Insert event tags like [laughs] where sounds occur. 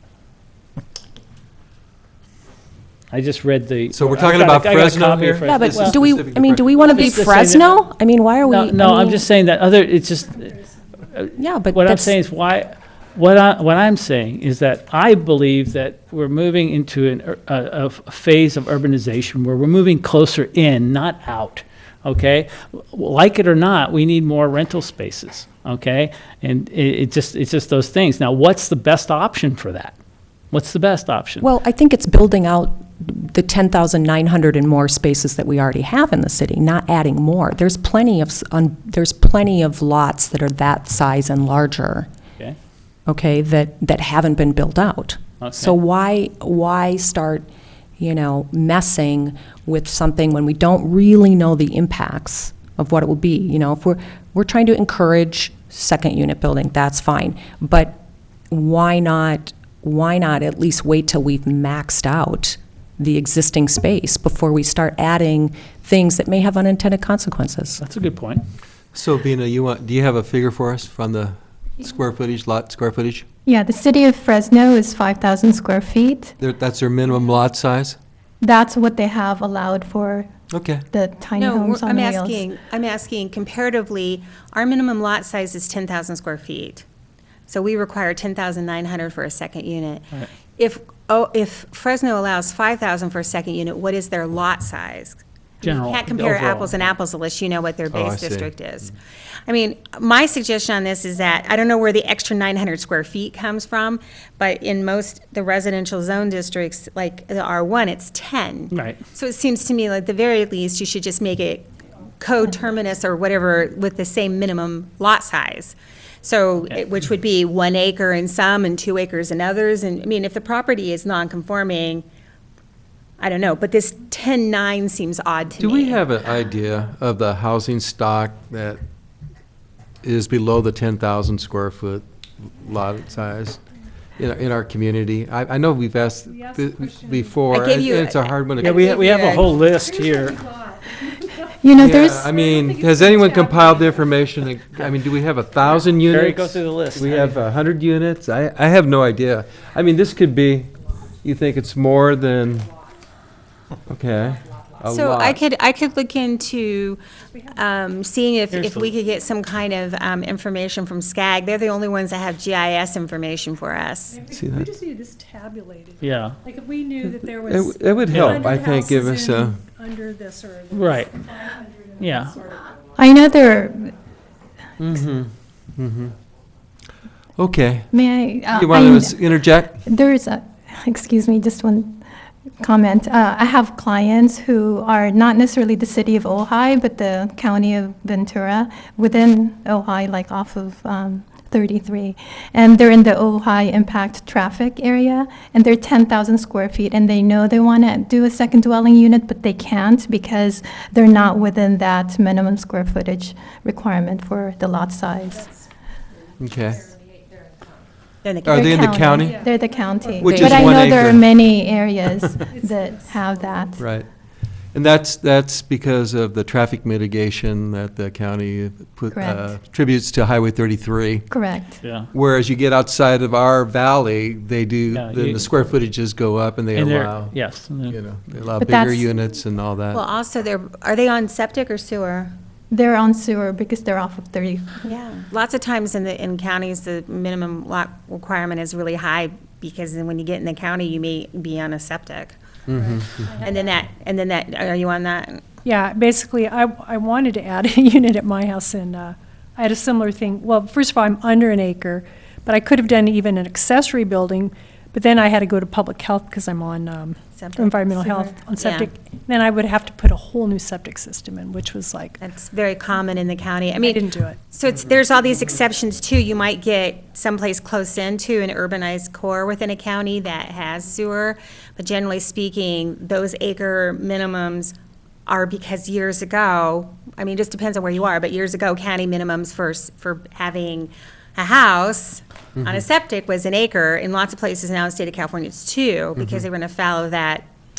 I just read the. So we're I've talking got a- about I got a Fresno copy of here? Fresno. Yeah, This is but do we, specific I mean, to do we want to be Just to say that- Fresno? I mean, why are we? No, no, I I'm mean, just saying that other, it's just, Yeah, but what I'm that's, saying is why, what I, what I'm saying is that I believe that we're moving into an, ur- a, a f- phase of urbanization where we're moving closer in, not out, okay? W- Like it or not, we need more rental spaces, okay? And it, it just, it's just those things. Now, what's the best option for that? What's the best option? well, I think it's building out the 10,900 and more spaces that we already have in the city, not adding more. There's plenty of, s- un- there's plenty of lots that are that size and larger, Okay? okay, that, that haven't been built out. So Okay. why, why start, you know, messing with something when we don't really know the impacts of what it will be? You know, if we're, we're trying to encourage second unit building, that's fine. But why not, why not at least wait till we've maxed out the existing space before we start adding things that may have unintended consequences? That's a good point. So Vina, you want, do you have a figure for us from the square footage, lot square footage? Yeah, the city of Fresno is 5,000 square feet. There- That's their minimum lot size? That's what they have allowed for Okay. the tiny No, we're- homes on I'm wheels. asking, I'm asking comparatively, our minimum lot size is 10,000 square feet. So we require 10,900 for a second unit. Right. If, oh, if Fresno allows 5,000 for a second unit, what is their lot size? I mean, General, You can't compare overall. apples and apples unless you know what their Oh, I base see. district is. I mean, my suggestion on this is that, I don't know where the extra 900 square feet comes from, but in most, the residential zone districts, like the R1, it's 10. Right. So it seems to me like the very least, you should just make it co-terminus or whatever with the same minimum lot size. So, it- which would be one acre in some and two acres in others, and, I mean, if the property is non-conforming, I don't know, but this 10-9 seems odd to me. Do we have an idea of the housing stock that is below the 10,000 square foot lot size in, our- in our community? I, I know we've asked th- before, I gave and you- and it's a hard one to. Yeah, we, ha- we have a Yeah. whole list here. You know, Yeah, there's, I mean, has anyone compiled the information? I mean, do we have a 1,000 units? Jerry, go through the list. We have a 100 units? I, I have no idea. I mean, this could be, you think it's more than, okay, a lot. So I could, I could look into um, seeing if, Here's if the- we could get some kind of um, information from SCAG. They're the only ones that have GIS information for us. If See We that? just need this tabulated. Yeah, Like if we knew that there It was. w- it would help, 100 I think, give houses us uh, a, in Under this or. there was Right. 500 and Yeah. sort of- I know there, okay. may I? uh, You I- want to interject? There's, a- excuse me, just one comment. Uh, I have clients who are not necessarily the city of Ojai, but the county of Ventura, within Ojai, like off of um, 33. And they're in the Ojai impact traffic area, and they're 10,000 square feet, and they know they want to do a second dwelling unit, but they can't because they're not within that minimum square footage requirement for the lot size. Okay. Then they Are They're they in the county? They're the county. Which But is I one know there acre. are [laughs] many areas that have that. Right. And that's, that's because of the traffic mitigation that the county put, uh, Correct. tributes to Highway 33. Correct. yeah. Whereas you get outside of our valley, they do, Yeah, then you- the square footages go up and they And they're- allow, Yes. and they're- you know, they allow But bigger that's- units and all Well, that. also, they're, are they on septic or sewer? They're on sewer because they're off of 30. Yeah. Lots of times in the, in counties, the minimum lot requirement is really high, because then when you get in the county, you may be on a septic. And then that, and then that, are you on that? Yeah, basically, I, I wanted to add [laughs] a unit at my house and, uh, I had a similar thing. Well, first of all, I'm under an acre, but I could have done even an accessory building, but then I had to go to public health because I'm on, um, Septic. environmental health, Sewer. on Yeah. septic. Then I would have to put a whole new septic system in, which was like, I That's very common in the county. I mean, didn't do it. So it's, there's all these exceptions too. You might get someplace close into an urbanized core within a county that has sewer. But generally speaking, those acre minimums are because years ago, I mean, it just depends on where you are, but years ago, county minimums for, s- for having a house on a septic was an acre. In lots of places now in the state of California, it's two, because they were gonna follow that